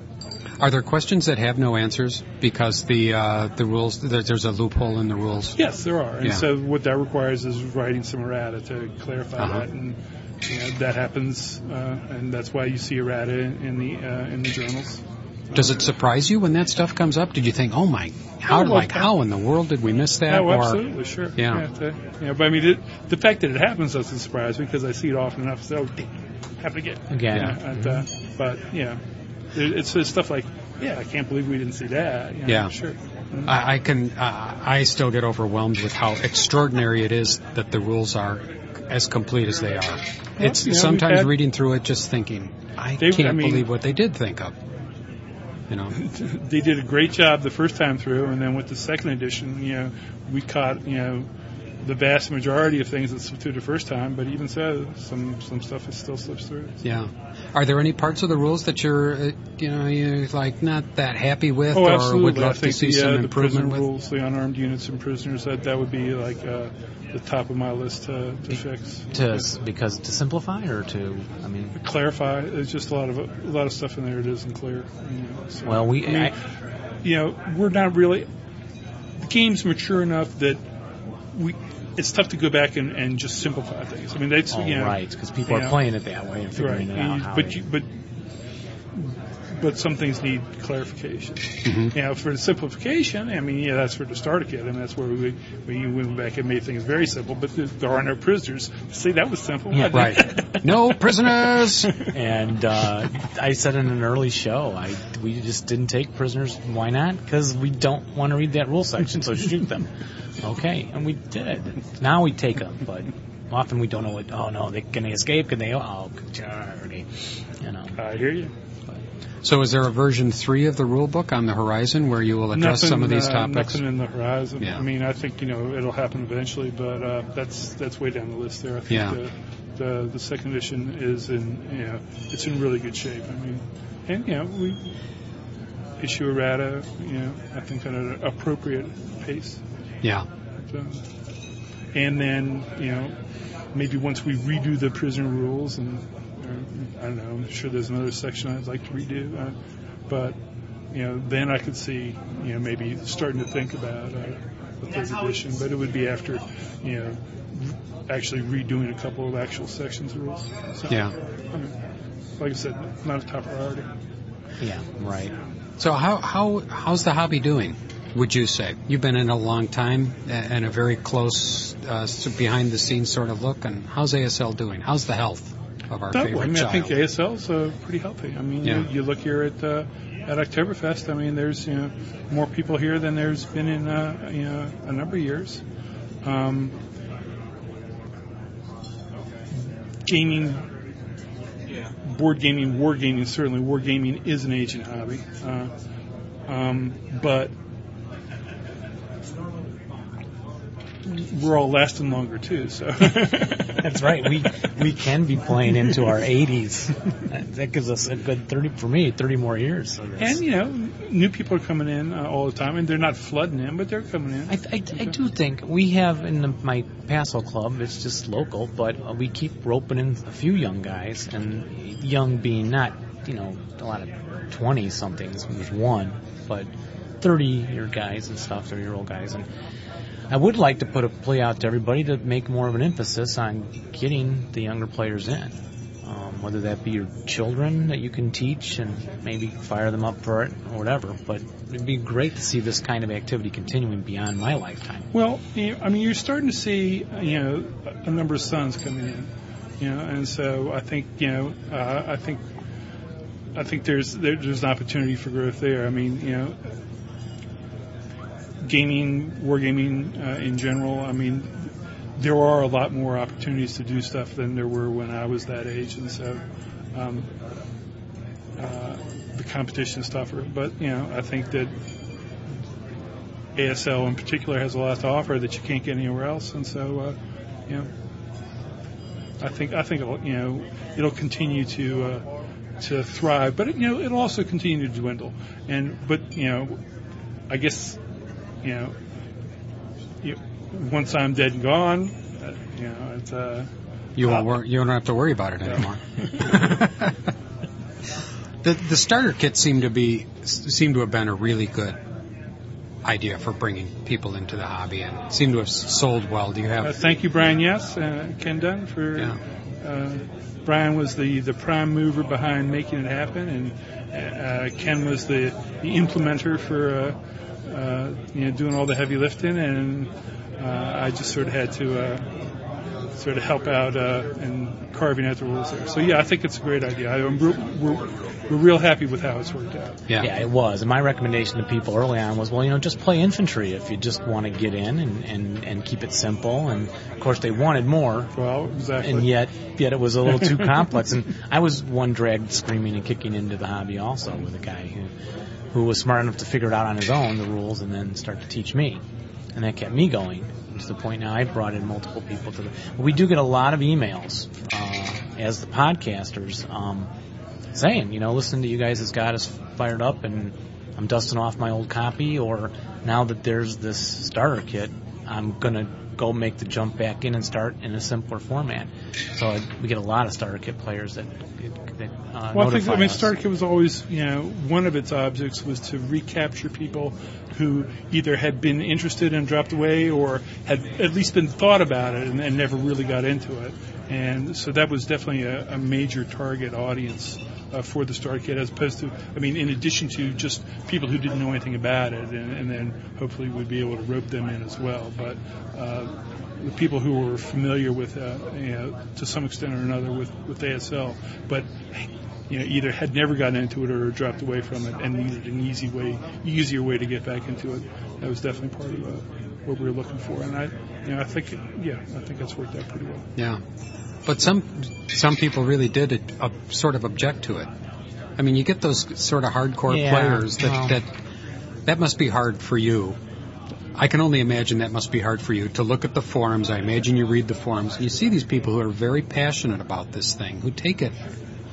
Are there questions that have no answers because the uh, the rules there, there's a loophole in the rules? Yes, there are. And Yeah. so what that requires is writing some errata to clarify Uh-huh. that, and you know, that happens, uh, and that's why you see errata in the uh, in the journals. Does it surprise you when that stuff comes up? Did you think, oh my, how Oh, well, like how in the world did we miss that? Oh, Or- absolutely, sure. Yeah. the- yeah, but I mean, it, the fact that it happens doesn't surprise me because I see it often enough. So, damn, happen again. Again. Yeah, and, uh, Mm-hmm. but yeah, it, it's just stuff like, yeah, I can't believe we didn't see that. You know, Yeah. sure. I, I can uh, I still get overwhelmed with how extraordinary it is that the rules are as complete as they are. It's yeah, we've sometimes had- reading through it, just thinking, I They- I can't mean- believe what they did think of. You know, They did a great job the first time through, and then with the second edition, you know, we caught you know the vast majority of things that's through the first time. But even so, some some stuff is still slips through. yeah. Are there any parts of the rules that you're, uh, you know, you're like not that happy with, Oh, or absolutely. would I love to think see the, some uh, the improvement prison with? rules, the unarmed units and prisoners, that, that would be like uh, the top of my list uh, to, to fix. To s- because to simplify or to I mean Clarify. There's just a lot of a lot of stuff in there that isn't clear. You know, so, well we I mean, I, you know, we're not really. The game's mature enough that we. It's tough to go back and, and just simplify things. I mean, that's oh, you know, right because people yeah. are playing it that way and Right. Mm, figuring it out. How but they- you, but but some things need clarification. Mm-hmm. Mhm. Now, for the simplification, I mean, yeah, that's where the starter kit, and that's where we, we went back and made things very simple, but there- there are no prisoners. See, that was simple. Yeah, wasn't it? No prisoners. And uh, I said in an early show, I we just didn't take prisoners. Why not? Because we don't want to read that rule section, so shoot them. Okay, and we did. Now we take them, but often we don't know what. Oh no, they can they escape? Can they? Oh, already, you know. I hear you. so is there a version three of the rule book on the horizon where you will address nothing, some of these uh, topics? Nothing in the horizon. Yeah. I mean, I think you know it'll happen eventually, but uh, that's that's way down the list there. I think Yeah. the, the the second edition is in you know it's in really good shape. I mean, and you know we issue errata you know I think at an appropriate pace. Yeah. So, and then you know maybe once we redo the prison rules and or, I don't know I'm sure there's another section I'd like to redo uh, but you know then I could see you know maybe starting to think about uh, the third edition but it would be after you know actually redoing a couple of actual sections of rules so, Yeah. I mean, like I said not a top priority Yeah, right. So how how how's the hobby doing? Would you say you've been in a long time a- and a very close uh, behind the scenes sort of look? And how's ASL doing? How's the health of our That favorite way, I mean, child? I think ASL's uh, pretty healthy. I mean, Yeah. you, you look here at uh, at Oktoberfest. I mean, there's you know more people here than there's been in uh, you know a number of years. Um, gaming, board gaming, war gaming. Certainly, war gaming is an aging hobby, uh, um, but we're all lasting longer too. So That's right. We we can be playing into our 80s. That gives us a good 30 for me, 30 more years. of this. And you know, new people are coming in uh, all the time, and they're not flooding in, but they're coming in. I, I, I do think we have in the, my Paso club, it's just local, but uh, we keep roping in a few young guys, and young being not, you know, a lot of 20 somethings, there's one, but 30 year guys and stuff, 30 year old guys. And I would like to put a plea out to everybody to make more of an emphasis on getting the younger players in. Um, whether that be your children that you can teach and maybe fire them up for it or whatever, but it'd be great to see this kind of activity continuing beyond my lifetime. Well, you know, I mean, you're starting to see uh, you know a a number of sons coming in, you know, and so I think you know uh, I think I think there's there, there's an opportunity for growth there. I mean, you know, gaming, wargaming uh, in general. I mean, there are a lot more opportunities to do stuff than there were when I was that age, and so. Um, uh, the competition's tougher, but you know, I think that ASL in particular has a lot to offer that you can't get anywhere else, and so uh, you know, I think I think it'll, you know it'll continue to uh, to thrive, but you know it'll also continue to dwindle. And but you know, I guess you know, you, once I'm dead and gone, uh, you know it's. Uh, You won't wor- you don't have to worry about it anymore. the the starter kit seemed to be seemed to have been a really good idea for bringing people into the hobby and seemed to have sold well. Do you Uh, have? thank you, Brian. Yes, uh, Ken Dunn for. Yeah. Uh, Brian was the, the prime mover behind making it happen, and uh, Ken was the, the implementer for uh, uh, you know doing all the heavy lifting, and uh, I just sort of had to uh, sort of help out uh, and carving out the rules there. So yeah, I think it's a great idea. I'm, re- we're, we're real happy with how it's worked out. Yeah. Yeah, it was. And my recommendation to people early on was, well, you know, just play infantry if you just want to get in and, and, and keep it simple. And of course, they wanted more, Well, exactly. and yet yet it was a little too complex. And I was one dragged screaming and kicking into the hobby also with a guy who who was smart enough to figure it out on his own the rules and then start to teach me, and that kept me going to the point now I brought in multiple people to the. We do get a lot of emails uh, as the podcasters um, saying, you know, listening to you guys has got us fired up and. I'm dusting off my old copy, or now that there's this starter kit, I'm gonna go make the jump back in and start in a simpler format. So I, we get a lot of starter kit players that that uh, Well, I think notify I mean, us. Starkit was always, you know, one of its objects was to recapture people who either had been interested and dropped away, or had at least been thought about it and, and never really got into it. And so that was definitely a, a major target audience uh, for the Star Kid, as opposed to, I mean, in addition to just people who didn't know anything about it, and, and then hopefully we'd be able to rope them in as well. But uh, the people who were familiar with, uh, you know, to some extent or another, with, with ASL, but you know, either had never gotten into it or dropped away from it and needed an easy way, easier way to get back into it. That was definitely part of uh, what we were looking for, and I, you know, I think, yeah, I think that's worked out pretty well. Yeah, but some some people really did uh, sort of object to it. I mean, you get those sort of hardcore Yeah, players that well. that that must be hard for you. I can only imagine that must be hard for you to look at the forums. I imagine you read the forums and you see these people who are very passionate about this thing, who take it